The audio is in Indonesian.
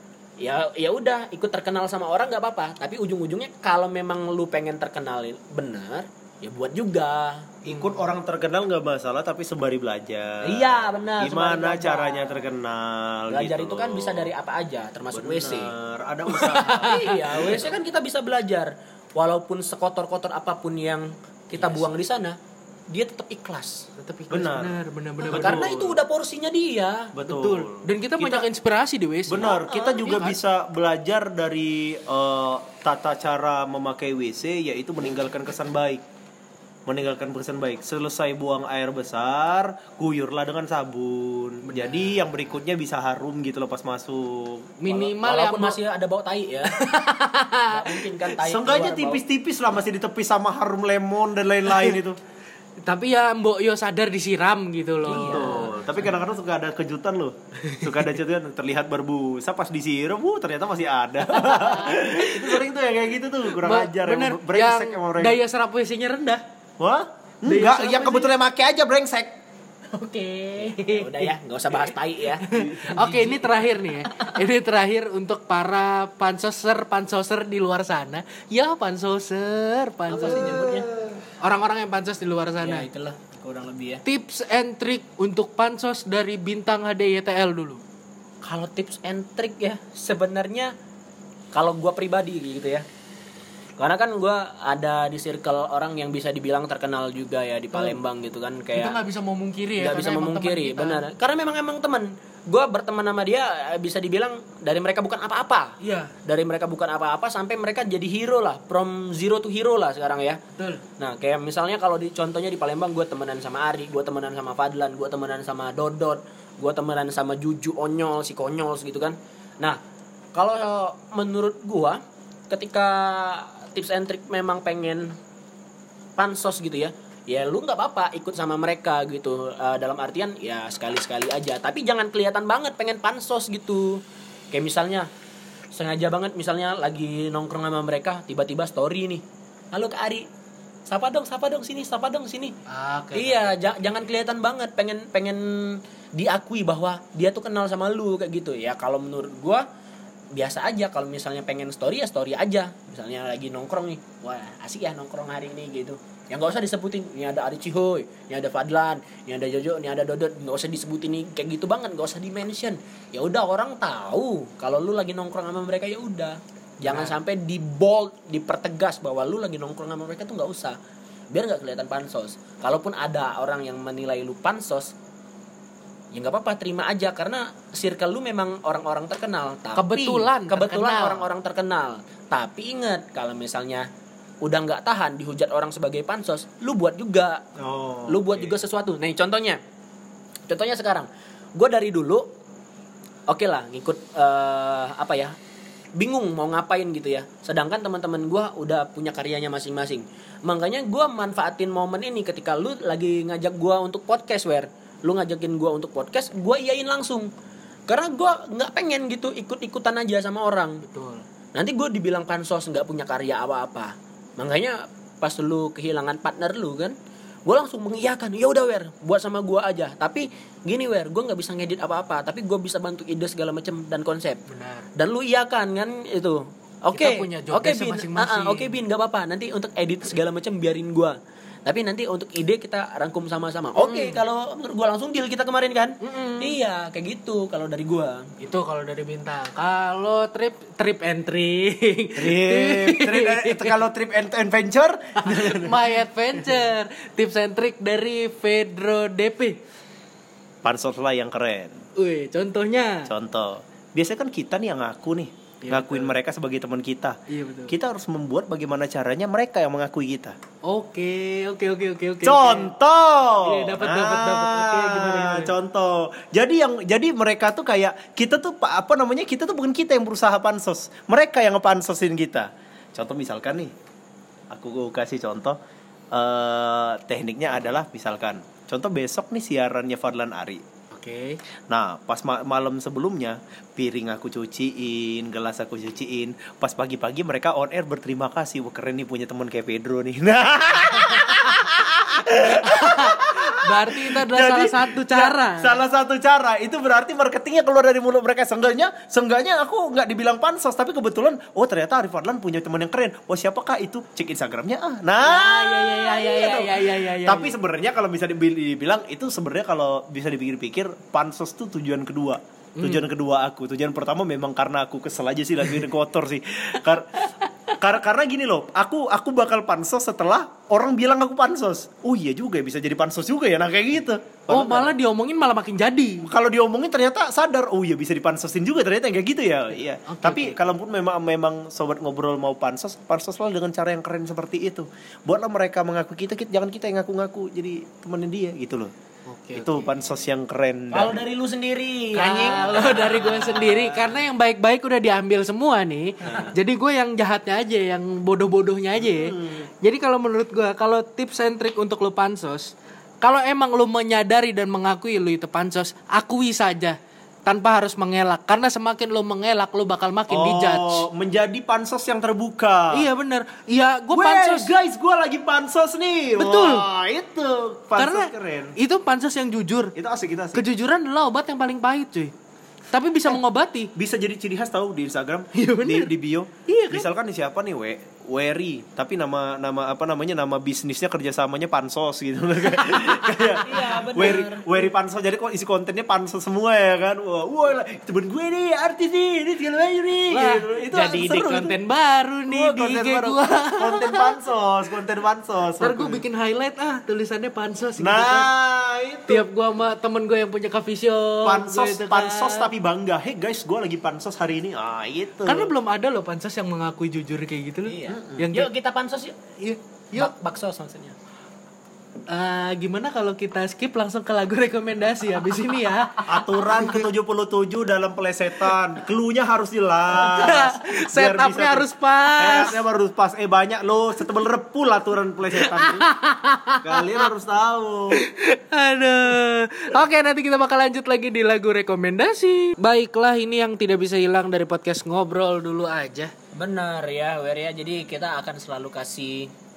ya ya udah ikut terkenal sama orang nggak apa-apa. Tapi ujung-ujungnya kalau memang lu pengen terkenal bener ya buat juga. ikut orang terkenal nggak masalah tapi sembari belajar. Iya, benar, sembari Gimana belajar. caranya terkenal? Belajar gitu itu kan loh. bisa dari apa aja termasuk WC. Benar, ada usaha. iya WC kan kita bisa belajar walaupun sekotor-kotor apapun yang kita buang di sana dia tetap ikhlas. Tetap ikhlas, Benar. benar benar benar. benar. Karena itu udah porsinya dia. Betul. Betul. Dan kita, banyak inspirasi di Ah, WC. Benar, kita eh, juga iya. bisa belajar dari eh, tata cara memakai WC yaitu meninggalkan kesan baik. Meninggalkan kesan baik. Selesai buang air besar, guyurlah dengan sabun. Jadi yang berikutnya bisa harum gitu loh pas masuk. Minimal yang Walaupun masih ada bau tai ya. Nggak mungkin kan tai. Seenggaknya keluar bau. tipis-tipis lah masih ditepis sama harum lemon dan lain-lain itu. tapi ya Mbok Yo sadar disiram gitu loh. Tuh, tapi kadang-kadang suka ada kejutan loh. Suka ada kejutan terlihat berbusa pas disiram, wuh ternyata masih ada. itu sering tuh yang kayak gitu tuh kurang Ba- ajar bener, emang brengsek yang emang brengsek. daya serap WC-nya rendah. Wah? Enggak, yang kebetulan make aja brengsek. Ya Udah ya, nggak usah bahas tai ya. Oke, ini terakhir nih ya. Ini terakhir untuk para pansoser, pansoser di luar sana. Ya, pansoser, pansos nyebutnya? Eh. Orang-orang yang pansos di luar ya sana. itulah kurang lebih ya. Tips and trick untuk pansos dari bintang HDYTL dulu. Kalau tips and trick ya sebenarnya kalau gua pribadi gitu ya. Karena kan gua ada di circle orang yang bisa dibilang terkenal juga ya di iya, Palembang gitu kan Kita kayak nggak bisa memungkiri ya. nggak karena bisa emang memungkiri teman kita. benar karena memang emang teman gue berteman sama dia eh, bisa dibilang dari mereka bukan apa-apa Iya, dari mereka bukan apa-apa sampai mereka jadi hero lah from zero to hero lah sekarang ya betul. Nah, kayak misalnya kalau di contohnya di Palembang gue temenan sama Ari, gue temenan sama Fadlan, gue temenan sama Dodot, gue temenan sama Juju Onyol, si Konyol gitu kan. Nah, kalau menurut gua ketika tips and trick memang pengen pansos gitu ya, ya lu nggak apa-apa ikut sama mereka gitu Eh, dalam artian ya sekali-sekali aja tapi jangan kelihatan banget pengen pansos gitu kayak misalnya sengaja banget misalnya lagi nongkrong sama mereka tiba-tiba story nih halo Kak Ari sapa dong sapa dong sini sapa dong sini Ah, oke. iya ja- jangan kelihatan banget pengen pengen diakui bahwa dia tuh kenal sama lu kayak gitu ya kalau menurut gua biasa aja kalau misalnya pengen story ya story aja misalnya lagi nongkrong nih wah asik ya nongkrong hari ini gitu yang nggak usah disebutin ini ada Ari Cihoy ini ada Fadlan ini ada Jojo ini ada Dodot nggak usah disebutin nih kayak gitu banget nggak usah di mention ya udah orang tahu kalau lu lagi nongkrong sama mereka ya udah jangan Nah. sampai di bold dipertegas bahwa lu lagi nongkrong sama mereka tuh nggak usah biar nggak kelihatan pansos kalaupun ada orang yang menilai lu pansos ya nggak apa-apa terima aja karena circle lu memang orang-orang terkenal tapi Kebetulan kebetulan terkenal. orang-orang terkenal tapi ingat kalau misalnya udah nggak tahan dihujat orang sebagai pansos lu buat juga Oh, lu buat oke. juga sesuatu nih contohnya contohnya sekarang gue dari dulu oke lah ngikut eh, apa ya bingung mau ngapain gitu ya sedangkan teman-teman gue udah punya karyanya masing-masing makanya gue manfaatin momen ini ketika lu lagi ngajak gue untuk podcast where lu ngajakin gue untuk podcast gue iyain langsung karena gue nggak pengen gitu ikut-ikutan aja sama orang Betul. nanti gue dibilang pansos nggak punya karya apa-apa makanya pas lu kehilangan partner lu kan gue langsung mengiyakan ya udah wer buat sama gue aja tapi gini wer gue nggak bisa ngedit apa-apa tapi gue bisa bantu ide segala macam dan konsep Benar. dan lu iyakan kan itu oke Kita punya job oke desk bin masing-masing. Ah, ah, oke bin gak apa-apa nanti untuk edit segala macam biarin gue tapi nanti untuk ide kita rangkum sama-sama oke kalau menurut gue langsung deal kita kemarin kan iya kayak gitu kalau dari gue Itu kalau dari bintang. Kalau trip trip entry. iya, Trip, trip, eh, kalau trip and adventure, My adventure. Tips and trick dari Pedro DP. pansos lah yang keren. Wih, contohnya. Contoh, biasanya kan kita nih yang ngaku nih, ngakuin mereka sebagai teman kita. Iya, betul. Kita harus membuat bagaimana caranya mereka yang mengakui kita. Oke, oke, oke, oke, oke. contoh. Ah, Iya, dapat, dapat, dapat. Oke, gimana, gimana? Contoh. Jadi yang jadi mereka tuh kayak kita tuh pa- apa namanya? Kita tuh bukan kita yang berusaha pansos. Mereka yang ngepansosin kita. Contoh misalkan nih. Aku kasih contoh eh tekniknya adalah misalkan contoh besok nih siarannya Fadlan Ari. Oke. Nah, pas ma- malam sebelumnya piring aku cuciin, gelas aku cuciin. Pas pagi-pagi mereka on air berterima kasih, wah keren nih punya teman kayak Pedro nih. Nah, Berarti itu adalah salah satu cara. ya, salah satu cara itu berarti marketingnya keluar dari mulut mereka. Seenggaknya, seenggaknya aku nggak dibilang pansos, tapi kebetulan, oh ternyata Arif Fadlan punya teman yang keren. Oh siapakah itu? Cek Instagramnya ah. Nah, Ya, ya, ya, ya, iya ya, dong. ya, ya, ya, ya, tapi sebenarnya kalau bisa dibil- dibilang itu sebenarnya kalau bisa dipikir-pikir pansos tuh tujuan kedua. Hmm. Tujuan kedua aku, tujuan pertama memang karena aku kesel aja sih lagi kotor sih. Kar- kar- karena gini loh, aku aku bakal pansos setelah orang bilang aku pansos. Oh iya juga ya, bisa jadi pansos juga ya, nah kayak gitu. Oh, malah diomongin malah makin jadi. kalau diomongin ternyata sadar oh iya bisa dipansosin juga ternyata nggak gitu ya iya Oke, tapi kalaupun memang memang sobat ngobrol mau pansos pansoslah dengan cara yang keren seperti itu buatlah mereka mengaku kita, kita jangan kita yang ngaku-ngaku jadi temenin dia gitu loh Oke, itu pansos yang keren kalau dan- dari lu sendiri anjing Kalau dari gue sendiri karena yang baik-baik udah diambil semua nih. Jadi gue yang jahatnya aja, yang bodoh-bodohnya aja. ya. Hmm. Jadi kalau menurut gue kalau tips and trick untuk lu pansos, kalau emang lu menyadari dan mengakui lu itu pansos, akui saja tanpa harus mengelak karena semakin lu mengelak lu bakal makin oh, dijudge. menjadi pansos yang terbuka Iya bener Iya gue Weh, pansos guys gue lagi pansos nih Betul. Wah, itu pansos karena keren itu pansos yang jujur. itu asik kita asik Kejujuran adalah obat yang paling pahit cuy. Tapi Eh. bisa mengobati. bisa jadi ciri khas tahu di Instagram Iya, di, bener. di bio Iya, kan? misalkan nih siapa nih we Wery tapi nama nama apa namanya nama bisnisnya kerjasamanya pansos gitu kayak Iya, bener. Wery Wery pansos jadi kok isi kontennya pansos semua ya kan wah wah lah, temen gue nih artis nih ini segala macam nih Wah, Gitu. jadi ide seru, konten baru Wah, nih di konten IG baru. gua. konten pansos konten pansos Ntar gua bikin highlight ah tulisannya pansos gitu kan. nah itu Tiap gua sama temen gua yang punya coffee shop pansos gitu kan. pansos tapi bangga hey guys gue lagi pansos hari ini ah itu Karena belum ada loh pansos yang mengakui jujur kayak gitu loh Iya. Yang yuk kita pansos yuk. yuk, yuk. Yuk. baksos maksudnya. Eh, Gimana kalau kita skip langsung ke lagu rekomendasi habis ini ya Aturan ke-77 dalam pelesetan. Cluenya harus jelas. Biar Setupnya bisa- Eh, harus pas. Setupnya harus pas. Eh banyak lo setebel repul aturan pelesetan. ini. Kalian harus tahu. Aduh. Oke, nanti kita bakal lanjut lagi di lagu rekomendasi. Baiklah, ini yang tidak bisa hilang dari podcast ngobrol dulu aja. Benar ya, Wer ya. Jadi kita akan selalu kasih